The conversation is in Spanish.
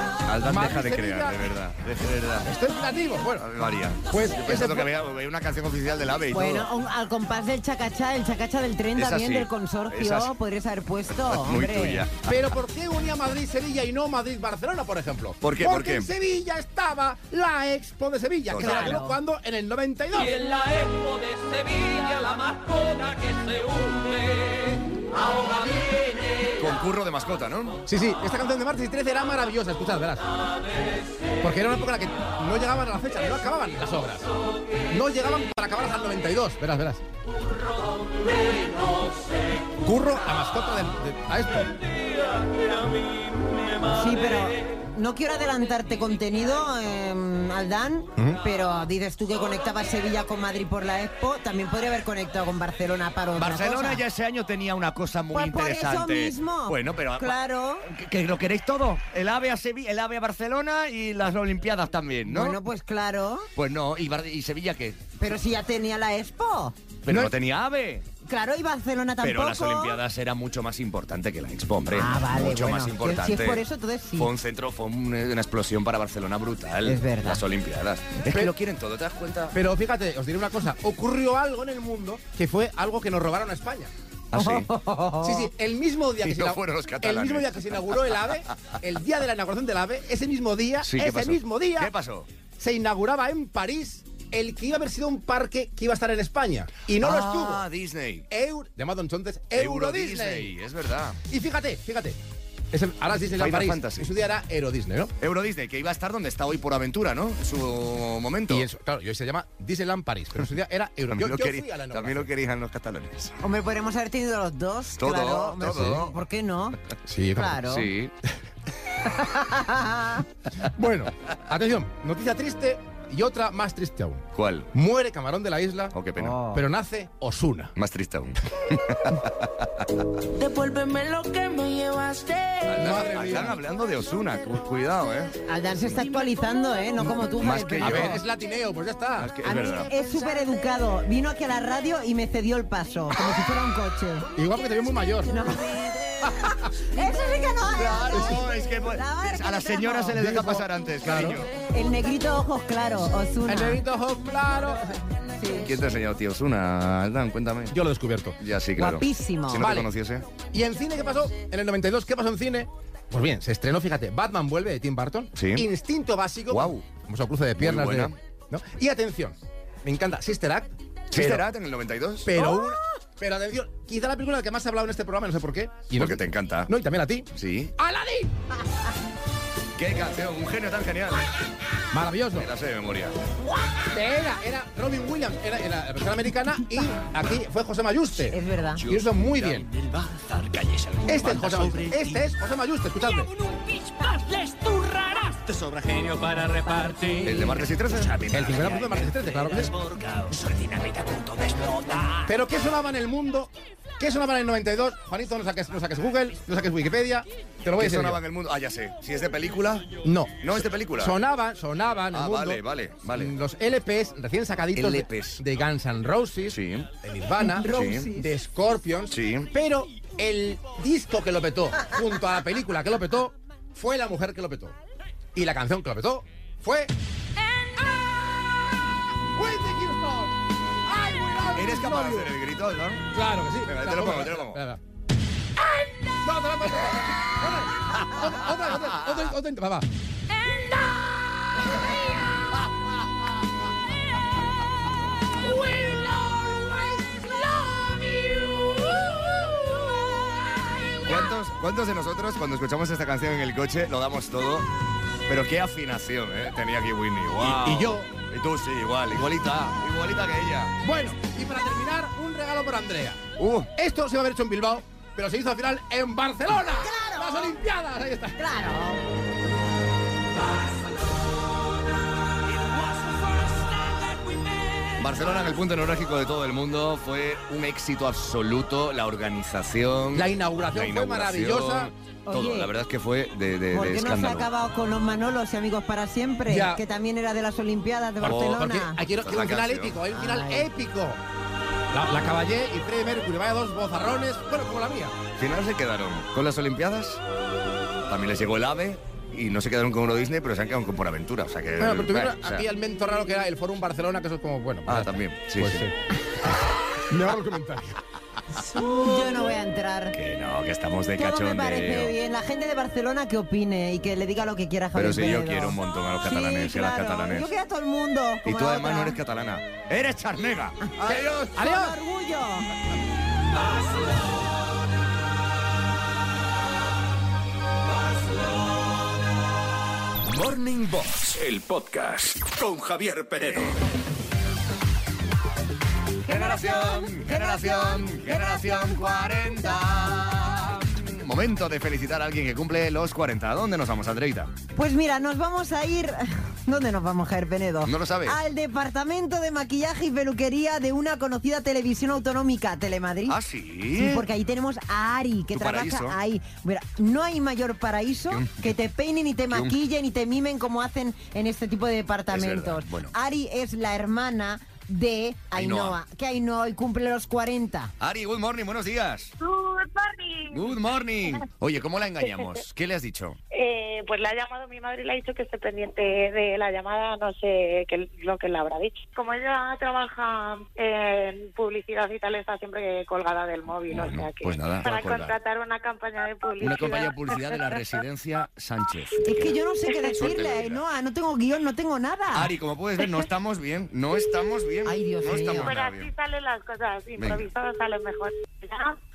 Aldán Madrid, deja de Sevilla. crear, de verdad. De verdad. Estoy creativo. Bueno, Ave María. Pues Yo pensando que fue- había había una canción oficial del ave y Bueno, todo. un- al compás del chacachá, el chacacha del tren Esa también sí, del esa consorcio, podrías haber puesto, Muy hombre. tuya. Pero ¿por qué unía Madrid-Sevilla y no Madrid-Barcelona, por ejemplo? ¿Por qué? Porque ¿Por qué? en Sevilla estaba la Expo de Sevilla, que se Claro. inauguró cuando en el 92. Y en la Expo de Sevilla la mascota que se hunde ahora viene Con el curro de mascota, ¿no? Sí, sí, esta canción de martes y 13 era maravillosa, escuchad, verás. Porque era una época en la que no llegaban a la fecha, no acababan las obras. No llegaban para acabar hasta el 92, verás, verás. Curro a mascota del, de, a esto. Sí, pero no quiero adelantarte contenido, eh, Aldán, pero dices tú que conectaba Sevilla con Madrid por la Expo, también podría haber conectado con Barcelona para otra Barcelona cosa. ya ese año tenía una cosa muy Pues por eso interesante. mismo. Bueno, pero Claro. ¿Que, que lo queréis todo? El AVE a Sevilla, el AVE a Barcelona y las Olimpiadas también, ¿no? Bueno, pues claro. Pues no, ¿y, Bar- y Sevilla qué? Pero si ya tenía la Expo. Pero no, No- tenía AVE. Claro, y Barcelona tampoco. Pero las Olimpiadas era mucho más importante que la Expo, hombre. Ah, vale, Mucho bueno, más importante. si es por eso, entonces sí. Fue un centro, fue un- una explosión para Barcelona brutal. Es verdad. Las Olimpiadas. Es que lo quieren todo, ¿te das cuenta? Pero fíjate, os diré una cosa, ocurrió algo en el mundo que fue algo que nos robaron a España. Ah, sí. Sí, sí, el mismo día que se no ina- fueron los el catalanes. mismo día que se inauguró el AVE, el día de la inauguración del AVE, ese mismo día, Sí, ¿qué ese pasó? mismo día ¿Qué pasó? se inauguraba en París el que iba a haber sido un parque que iba a estar en España y no lo ah, estuvo. Disney. Eur- llamado entonces Euro, Disney. es verdad. Y fíjate, fíjate. Es el- ahora es Disneyland Final París. Fantasy. En su día era Euro Disney, ¿no? Euro Disney, que iba a estar donde está hoy por aventura, ¿no? En su momento. Y eso, claro, y hoy se llama Disneyland París, pero en su día era Euro. También, Yo- lo, yo querí- fui a la también lo querían los catalanes. Hombre, podríamos haber tenido los dos. Todo, claro, hombre, todo. sí. ¿Por qué no? Sí, Claro. Sí. Bueno, atención, noticia triste y otra más triste aún. ¿Cuál? Muere Camarón de la Isla, Oh, qué pena. Oh. pero nace Osuna. Más triste aún. Devuélveme lo que me llevaste. Están hablando de Osuna, cuidado, ¿eh? Aldán se está actualizando, ¿eh? No como tú, Más que A yo. ver, es latineo, pues ya está. Es que A es mí verdad. es súper educado. Vino aquí a la radio y me cedió el paso, como si fuera un coche. Igual porque te veo muy mayor. No. Eso sí que no es. Claro, es que pues, a las señoras se les deja pasar antes, Claro. cariño. El negrito ojos claros, Osuna. El negrito ojo claro. Sí. ¿Quién te ha enseñado, tío Osuna? Aldán, cuéntame. Yo lo he descubierto. Ya sí, claro. Guapísimo. Si no Vale. te conociese. ¿Y en cine qué pasó? En el 92, ¿qué pasó en cine? Pues bien, se estrenó, fíjate, Batman vuelve de Tim Burton. Sí. Instinto básico. Guau. Vamos a cruce de piernas. buena. de- ¿no? Y atención, me encanta Sister Act. ¿Sister pero- Act en el 92? Pero, una- pero atención, quizá la película de la que más se ha hablado en este programa, no sé por qué. Y no- Porque te encanta. No, y también a ti. Sí. ¡Aladdin! ¡Qué canción! Un genio tan genial. Maravilloso. Me la sé de memoria. Era, era Robin Williams, era, era la versión americana y aquí fue José Mayuste. Es verdad. Y eso muy bien. Este es José Mayuste. Este es José Mayuste, escuchadme. Te sobra genio para repartir. ¿El de martes y 13? El 50% de martes y 13, claro que sí. Pero ¿qué sonaba en el mundo? ¿Qué sonaba en el 92? Juanito, no saques, no saques Google, no saques Wikipedia. Te lo voy a ¿Qué decir. sonaba yo. en el mundo? Ah, ya sé. Si es de película. No. No es de película. Sonaban, sonaban en el Ah, mundo. vale, vale, vale. Los LPs recién sacaditos de- LPs. de Guns N' Roses, Sí. de Nirvana, de Scorpions. Sí. Pero el disco que lo petó, junto a la película que lo petó, fue la mujer que lo petó. Y la canción que lo petó fue. ¿Eres capaz de love you. hacer el grito, no? Claro que sí. Venga, te lo pongo, te lo pongo. venga. No, te lo pongo. Otra, otra, otra, otra, otra, va, va. ¿Cuántos, ¿Cuántos de nosotros, cuando escuchamos esta canción en el coche, lo damos todo? Pero qué afinación, ¿eh? Tenía aquí Winnie. Wow. y yo. Y tú sí, igual, igualita. Igualita que ella. Bueno, y para terminar, un regalo por Andrea. Uh, Esto se iba a haber hecho en Bilbao, pero se hizo al final en Barcelona. ¡Las Olimpiadas! Ahí está. Claro. Barcelona, en el punto neurálgico de todo el mundo, fue un éxito absoluto. La organización. La inauguración la fue maravillosa. Todo, Oye, la verdad es que fue de, de, ¿Por de no se ha acabado con los Manolos y Amigos para Siempre? Ya. Que también era de las Olimpiadas de Oh, Barcelona. Porque aquí hay un final épico, hay un final Ay. épico. La, la Caballé y Freddie Mercury, vaya dos bozarrones, bueno, como la mía. Al final se quedaron con las Olimpiadas. También les llegó el AVE. Y no se quedaron con Euro Disney, pero se han quedado con Por Aventura. O sea que. Bueno, pero tuvieron bueno, o sea- aquí el mento raro que era el Forum Barcelona, que eso es como, bueno. Ah, pues, también. Sí, pues sí. Me hago el comentario. Yo no voy a entrar. Que no, que estamos de Todo me cachondeo. parece bien. La gente de Barcelona que opine y que le diga lo que quiera Javier Pero si yo quiero un montón a los Sí, catalanes y a las claro. catalanes. Yo quiero a todo el mundo. Y tú además no eres catalana. ¡Eres charnega! ¡Adiós! ¡Con orgullo! Morning Box, el podcast con Javier Penedo. Generación, generación, generación 40. Momento de felicitar a alguien que cumple los 40. ¿A dónde nos vamos, Andreita? Pues mira, nos vamos a ir. ¿Dónde nos vamos, Javier Penedo? ¿No lo sabes? Al departamento de maquillaje y peluquería de una conocida televisión autonómica, Telemadrid. ¿Ah, sí? Sí, porque ahí tenemos a Ari, que Tu trabaja paraíso. ahí. Mira, no hay mayor paraíso Que te peinen y te maquillen y te mimen como hacen en este tipo de departamentos. bueno. Ari es la hermana de Ainhoa. Ainhoa, que Ainhoa hoy cumple los 40. Ari, good morning, buenos días. Good morning. Good morning. Oye, ¿cómo la engañamos? ¿Qué le has dicho? Eh, pues le ha llamado mi madre y le ha dicho que esté pendiente de la llamada, no sé qué lo que le habrá dicho. Como ella trabaja en publicidad y tal, está siempre colgada del móvil, Bueno, o sea que pues nada, para contratar una campaña de publicidad. Una compañía de publicidad de la residencia Sánchez. Es que yo no sé qué decirle. Ainhoa, no tengo guion, no tengo nada. Ari, como puedes ver, no estamos bien. No estamos bien. Ay, Dios no mío. Pero así salen las cosas, improvisadas salen mejor. ¿Ya?